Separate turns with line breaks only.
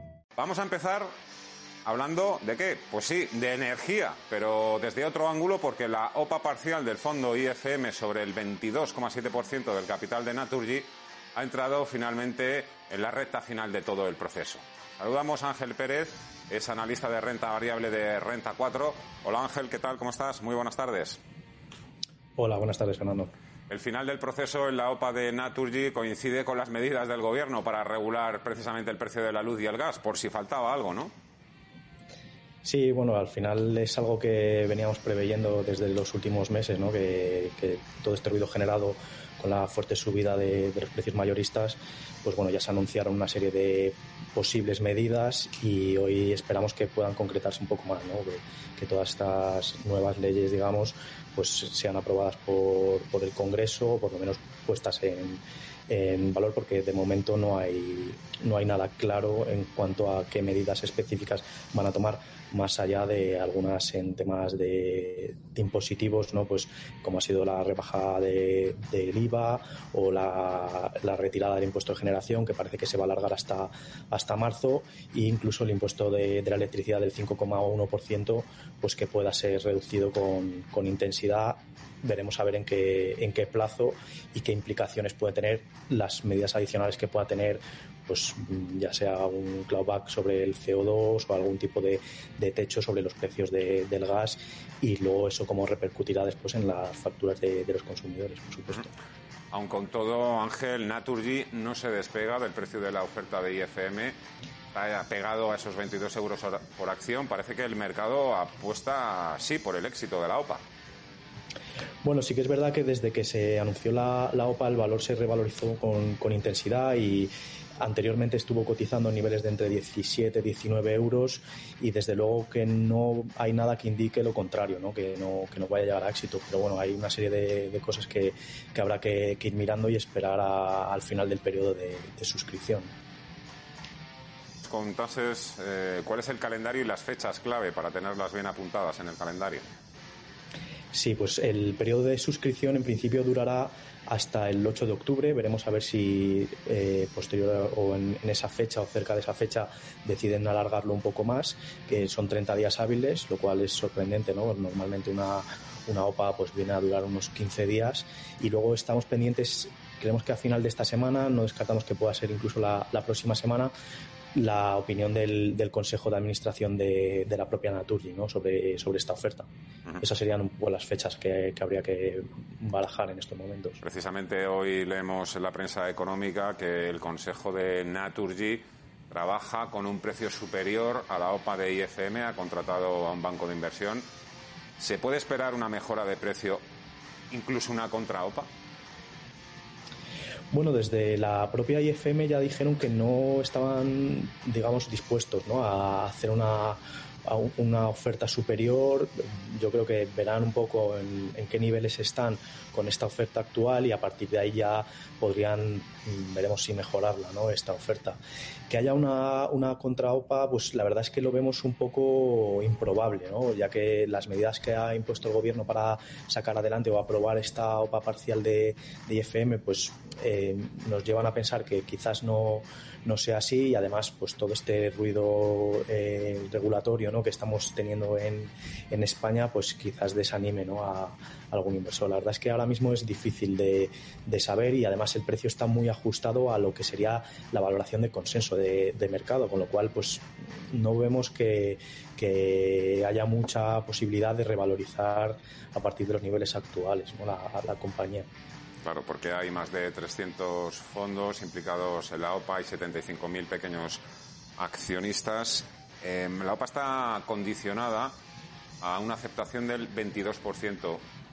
Vamos a empezar hablando de qué? Pues sí, de energía, pero desde otro ángulo porque la OPA parcial del fondo IFM sobre el 22,7% del capital de Naturgy ha entrado finalmente en la recta final de todo el proceso. Saludamos a Ángel Pérez, es analista de renta variable de Renta 4. Hola Ángel, ¿qué tal? ¿Cómo estás? Muy buenas tardes.
Hola, buenas tardes, Fernando.
El final del proceso en la OPA de Naturgy coincide con las medidas del Gobierno para regular precisamente el precio de la luz y el gas, por si faltaba algo, ¿no?
Sí, bueno, al final es algo que veníamos preveyendo desde los últimos meses, ¿no? que, todo este ruido generado con la fuerte subida de, los precios mayoristas, pues bueno, ya se anunciaron una serie de posibles medidas y hoy esperamos que puedan concretarse un poco más, ¿no? que, que todas estas nuevas leyes, digamos, pues sean aprobadas por, por el Congreso, por lo menos puestas en, en valor porque de momento no hay, no hay nada claro en cuanto a qué medidas específicas van a tomar más allá de algunas en temas de, impositivos, ¿no? Pues como ha sido la rebaja del IVA o la, retirada del impuesto de generación, que parece que se va a alargar hasta, hasta marzo, e incluso el impuesto de, la electricidad del 5,1%, pues que pueda ser reducido con, con intensidad veremos a ver en qué, en qué plazo y qué implicaciones puede tener las medidas adicionales que pueda tener pues ya sea un clawback sobre el CO2 o algún tipo de, techo sobre los precios del gas y luego eso cómo repercutirá después en las facturas de, los consumidores, por supuesto.
Aun con todo, Ángel, Naturgy no se despega del precio de la oferta de IFM. Pegado a esos 22 euros por acción. Parece que el mercado apuesta, sí, por el éxito de la OPA.
Bueno, sí que es verdad que desde que se anunció la, OPA el valor se revalorizó con, intensidad y anteriormente estuvo cotizando en niveles de entre 17 y 19 euros y desde luego que no hay nada que indique lo contrario, ¿no? Que, no, que no vaya a llegar a éxito. Pero bueno, hay una serie de, cosas que, habrá que, ir mirando y esperar al final del periodo de, suscripción.
Contases, eh, ¿cuál es el calendario y las fechas clave para tenerlas bien apuntadas en el calendario?
Sí, pues el periodo de suscripción en principio durará hasta el 8 de octubre. Veremos a ver si eh, posterior o en, esa fecha o cerca de esa fecha deciden alargarlo un poco más, que son 30 días hábiles, lo cual es sorprendente, ¿no? Normalmente una, una OPA pues viene a durar unos 15 días y luego estamos pendientes creemos que a final de esta semana, no descartamos que pueda ser incluso la, la próxima semana, la opinión del, del Consejo de Administración de, de la propia Naturgy ¿no? sobre, sobre esta oferta. Esas serían un poco las fechas que, que, habría que barajar en estos momentos.
Precisamente hoy leemos en la prensa económica que el Consejo de Naturgy trabaja con un precio superior a la OPA de IFM, ha contratado a un banco de inversión. ¿Se puede esperar una mejora de precio, incluso una contra OPA?
Bueno, desde la propia IFM ya dijeron que no estaban, digamos, dispuestos ¿no? a hacer una, una oferta superior. Yo creo que verán un poco en, en, qué niveles están con esta oferta actual y a partir de ahí ya podrían, mm, veremos si mejorarla, ¿no? esta oferta. Que haya una, una contra OPA, pues la verdad es que lo vemos un poco improbable, ¿no? ya que las medidas que ha impuesto el gobierno para sacar adelante o aprobar esta OPA parcial de, de IFM, pues eh, nos llevan a pensar que quizás no, no sea así y además pues todo este ruido eh, regulatorio ¿no? Que estamos teniendo en, en España pues quizás desanime ¿no? a, algún inversor. La verdad es que ahora mismo es difícil de, de, saber y además el precio está muy ajustado a lo que sería la valoración de consenso de, mercado, con lo cual pues no vemos que, que, haya mucha posibilidad de revalorizar a partir de los niveles actuales la, la compañía.
Claro, porque hay más de 300 fondos implicados en la OPA y 75.000 pequeños accionistas. Em, la OPA está condicionada a una aceptación del 22%.